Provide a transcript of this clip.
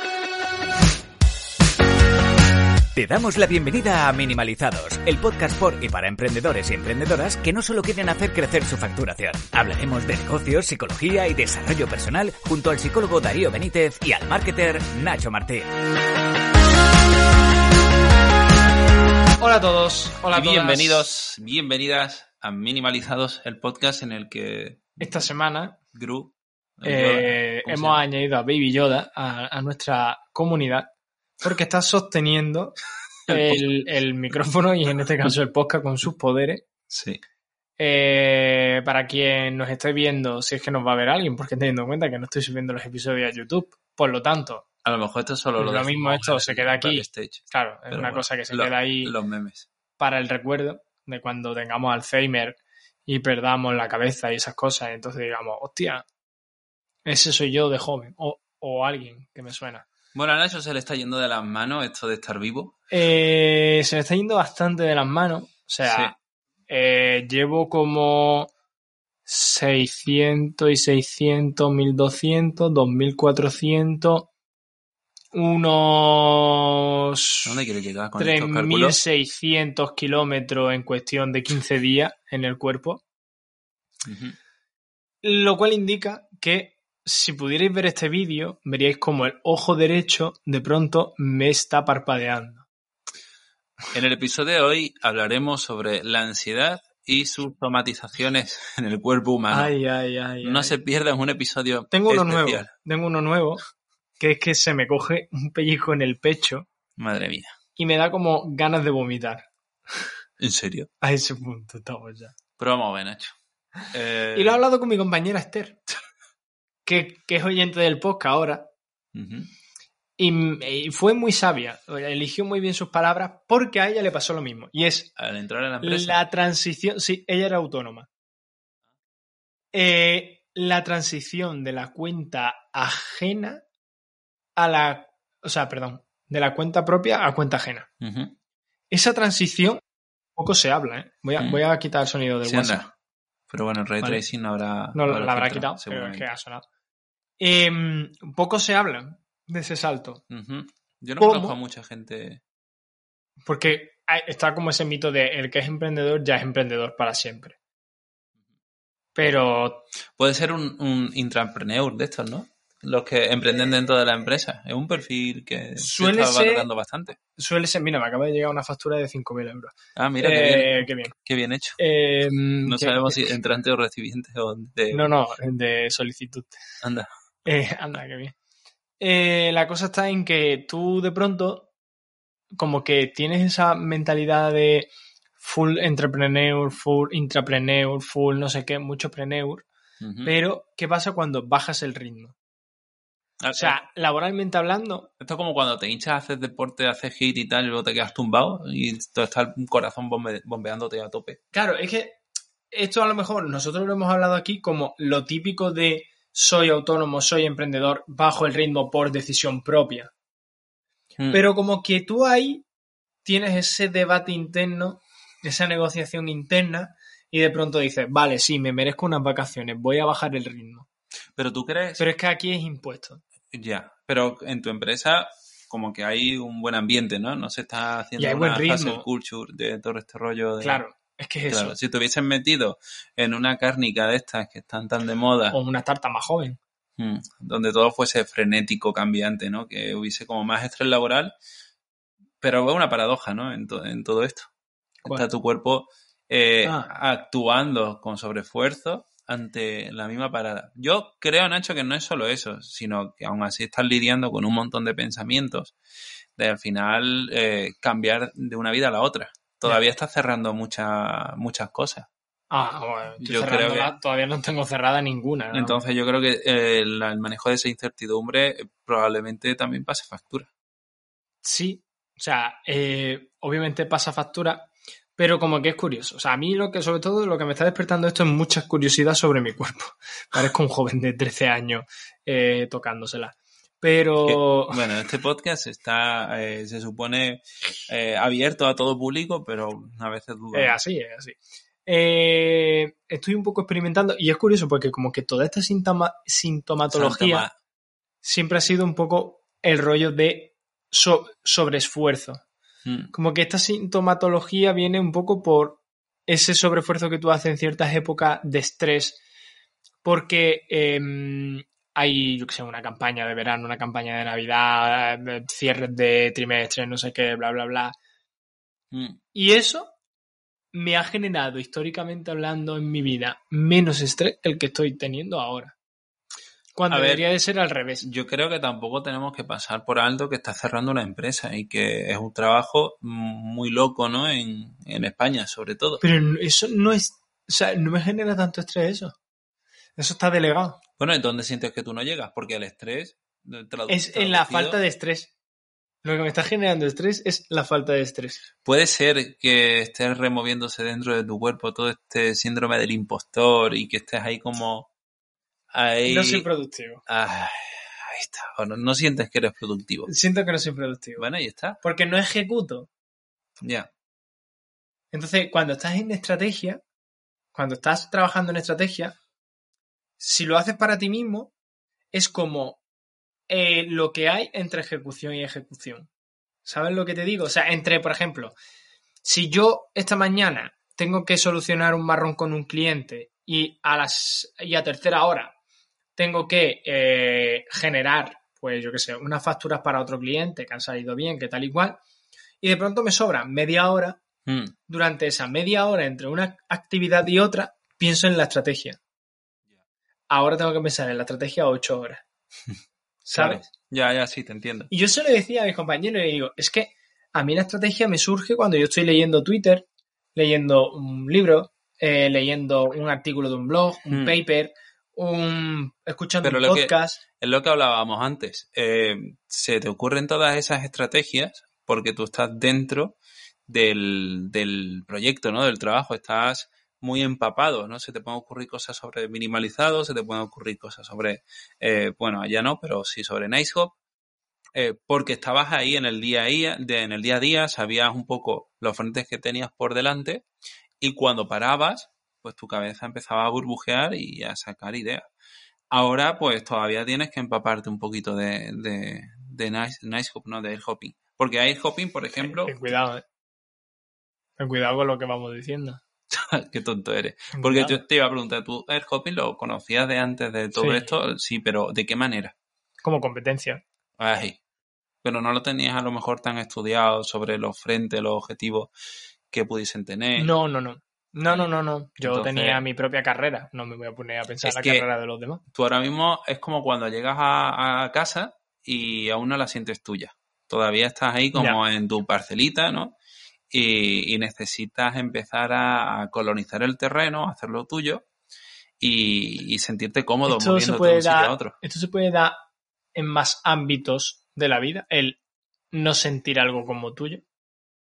Te damos la bienvenida a Minimalizados, el podcast por y para emprendedores y emprendedoras que no solo quieren hacer crecer su facturación. Hablaremos de negocios, psicología y desarrollo personal junto al psicólogo Darío Benítez y al marketer Nacho Martín. Hola a todos, hola a Y todas. bienvenidos, bienvenidas a Minimalizados, el podcast en el que Esta semana Gru eh, ¿cómo se hemos llama? añadido a Baby Yoda a, a nuestra comunidad porque está sosteniendo el, el micrófono y en este caso el podcast con sus poderes. sí, Eh, para quien nos esté viendo, si es que nos va a ver alguien, porque teniendo en cuenta que no estoy subiendo los episodios a YouTube, por lo tanto, a lo mejor esto solo lo, Lo mismo, decimos esto en se queda aquí. backstage. claro, es Pero una bueno, cosa que se lo- queda ahí Los memes. para el recuerdo de cuando tengamos Alzheimer y perdamos la cabeza y esas cosas. y entonces digamos, hostia, ese soy yo de joven o, o alguien que me suena. Bueno, a Nacho se le está yendo de las manos esto de estar vivo. Eh, se me está yendo bastante de las manos. O sea, eh, llevo como 600 y 600, 1200, 2400, unos... ¿A ¿Dónde quiere llegar con estos cálculos? 3.600 kilómetros en cuestión de 15 días en el cuerpo, Ujú. lo cual indica que si pudierais ver este vídeo, veríais como el ojo derecho de pronto me está parpadeando. En el episodio de hoy hablaremos sobre la ansiedad y sus somatizaciones en el cuerpo humano. ay, ay, ay. Ah, no ay. se pierdan un episodio Tengo uno especial. nuevo, tengo uno nuevo, que es que se me coge un pellico en el pecho Madre mía, y me da como ganas de vomitar. en serio. A ese punto estamos ya. Pero vamos a ver, Nacho. Eh, Y lo he hablado con mi compañera Esther, que, que es oyente del podcast ahora. Eh, ujú. Y, y fue muy sabia, eligió muy bien sus palabras porque a ella le pasó lo mismo. Y es Al entrar a la empresa. la transición, sí, ella era autónoma. Eh, la transición de la cuenta ajena a la, o sea, perdón, de la cuenta propia a cuenta ajena. Ujú. Esa transición poco se habla, ¿eh? Voy a, Mm. voy a quitar el sonido del Sí, WhatsApp. anda. Pero bueno, el ray Vale. tracing no habrá. No, la habrá quitado, pero filtrado, es que seguramente. ha sonado. Em, poco se habla de ese salto. Ujú. Yo no ¿Cómo? conozco a mucha gente. Porque hay- está como ese mito de el que es emprendedor ya es emprendedor para siempre. Pero Puede ser un, un intrapreneur de estos, ¿no? Los que emprenden dentro de la empresa. Es un perfil que se Suele está ser- valorando bastante. suele ser, mira, me acaba de llegar una factura de 5.000 euros. Ah, mira, qué, Eh, bien, qué bien. qué bien hecho. Eh, No que- sabemos si entrante o recipiente o de. No, no, de solicitud. Anda. Eh, anda, qué bien. Eh, la cosa está en que tú de pronto como que tienes esa mentalidad de full entrepreneur, full intrapreneur, full no sé qué, mucho preneur. Ujú. Pero, ¿qué pasa cuando bajas el ritmo? Ah, O sea, laboralmente hablando, esto es como cuando te hinchas, haces deporte, haces hit y tal, y luego te quedas tumbado y todo está el corazón bombe- bombeándote a tope. Claro, es que esto a lo mejor nosotros lo hemos hablado aquí como lo típico de soy autónomo, soy emprendedor, bajo el ritmo por decisión propia. Mm. Pero como que tú ahí tienes ese debate interno, esa negociación interna, y de pronto dices, vale, sí, me merezco unas vacaciones, voy a bajar el ritmo. Pero tú crees. Pero es que aquí es impuesto. Ya, pero en tu empresa como que hay un buen ambiente, ¿no? No se está haciendo Y hay buen una ritmo. hustle culture de todo este rollo. De, Claro, es que es Claro, eso. si te hubiesen metido en una cárnica de estas que están tan de moda, O una tarta más joven. mm, donde todo fuese frenético, cambiante, ¿no? Que hubiese como más estrés laboral, pero es una paradoja, ¿no? En, to- en todo esto. ¿Cuál? Está tu cuerpo eh, Ah. actuando con sobreesfuerzo ante la misma parada. Yo creo, Nacho, que no es solo eso, sino que aún así estás lidiando con un montón de pensamientos de al final eh, cambiar de una vida a la otra. Todavía estás cerrando muchas muchas cosas. Ah, bueno, estoy Yo creo cerrándola, todavía no tengo cerrada ninguna. ¿no? Entonces yo creo que eh, la- el manejo de esa incertidumbre eh, probablemente también pase factura. Sí, o sea, eh, obviamente pasa factura, pero como que es curioso. O sea, a mí lo que, sobre todo, lo que me está despertando esto es mucha curiosidad sobre mi cuerpo. Parezco un joven de 13 años eh, tocándosela. Pero Que, bueno, este podcast está, eh, se supone, eh, abierto a todo público, pero a veces duda. es así, es así. Eh, estoy un poco experimentando y es curioso porque como que toda esta sintoma- sintomatología Santa ma- siempre ha sido un poco el rollo de so- sobreesfuerzo. Mm. como que esta sintomatología viene un poco por ese sobreesfuerzo que tú haces en ciertas épocas de estrés, porque em, hay, yo que sé, una campaña de verano, una campaña de Navidad, eh, cierres de trimestre, no sé qué, bla, bla, bla. Mm. Y eso me ha generado, históricamente hablando, en mi vida, menos estrés que el que estoy teniendo ahora. Cuando A ver. debería de ser al revés. Yo creo que tampoco tenemos que pasar por alto que está cerrando una empresa y que es un trabajo muy loco, ¿no? En, en España, sobre todo. Pero eso no es, o sea, no me genera tanto estrés eso. Eso está delegado. Bueno, ¿en dónde sientes que tú no llegas? Porque el estrés... de- tradu- Es en la traducido- falta de estrés. Lo que me está generando estrés es la falta de estrés. Puede ser que estés removiéndose dentro de tu cuerpo todo este síndrome del impostor y que estés ahí como... Ahí... No soy productivo. Ah, ahí está. O no, no sientes que eres productivo. Siento que no soy productivo. Bueno, ahí está. Porque no ejecuto. Ya. Entonces, cuando estás en estrategia, cuando estás trabajando en estrategia, si lo haces para ti mismo, es como eh, lo que hay entre ejecución y ejecución. ¿Sabes lo que te digo? O sea, entre, por ejemplo, si yo esta mañana tengo que solucionar un marrón con un cliente y a las y a tercera hora tengo que eh, generar, pues yo qué sé, unas facturas para otro cliente que han salido bien, que tal y cual, y de pronto me sobra media hora Mm. durante esa media hora entre una actividad y otra, pienso en la estrategia. Ahora tengo que pensar en la estrategia ocho horas. ¿Sabes? Claro. Ya, ya, sí, te entiendo. Y yo se lo decía a mis compañeros y digo, es que a mí la estrategia me surge cuando yo estoy leyendo Twitter, leyendo un libro, eh, leyendo un artículo de un blog, un Hmm. paper, un escuchando Pero un lo que- podcast. Es lo que hablábamos antes. Eh, se te ocurren todas esas estrategias porque tú estás dentro del, del proyecto, ¿no? Del trabajo. Estás muy empapado, ¿no? Se te pueden ocurrir cosas sobre minimalizado, se te pueden ocurrir cosas sobre, eh, bueno, allá no, pero sí sobre NiceHop. eh, porque estabas ahí en el día a día, de- en el día a día, sabías un poco los frentes que tenías por delante y cuando parabas, pues tu cabeza empezaba a burbujear y a sacar ideas. Ahora, pues todavía tienes que empaparte un poquito de, de, de nice, nice hop, no, de air hopping. Porque air hopping, por ejemplo, Ten cuidado, eh. Ten cuidado con lo que vamos diciendo. qué tonto eres. Ten Porque cuidado. yo te iba a preguntar, ¿tú air hopping lo conocías de antes de todo Sí. esto? Sí, pero ¿de qué manera? Como competencia. Ay, pero no lo tenías a lo mejor tan estudiado sobre los frentes, los objetivos que pudiesen tener. No, no, no. No, no, no, no. Yo Eh. Entonces- tenía mi propia carrera. No me voy a poner a pensar Es la que- carrera de los demás. tú ahora mismo es como cuando llegas a, a casa y aún no la sientes tuya. Todavía estás ahí como en tu parcelita, ¿no? Y, y necesitas empezar a, a colonizar el terreno, a hacerlo tuyo y, y sentirte cómodo Esto se moviéndote de puede un sitio dar- a otro. Esto se puede dar en más ámbitos de la vida. El no sentir algo como tuyo.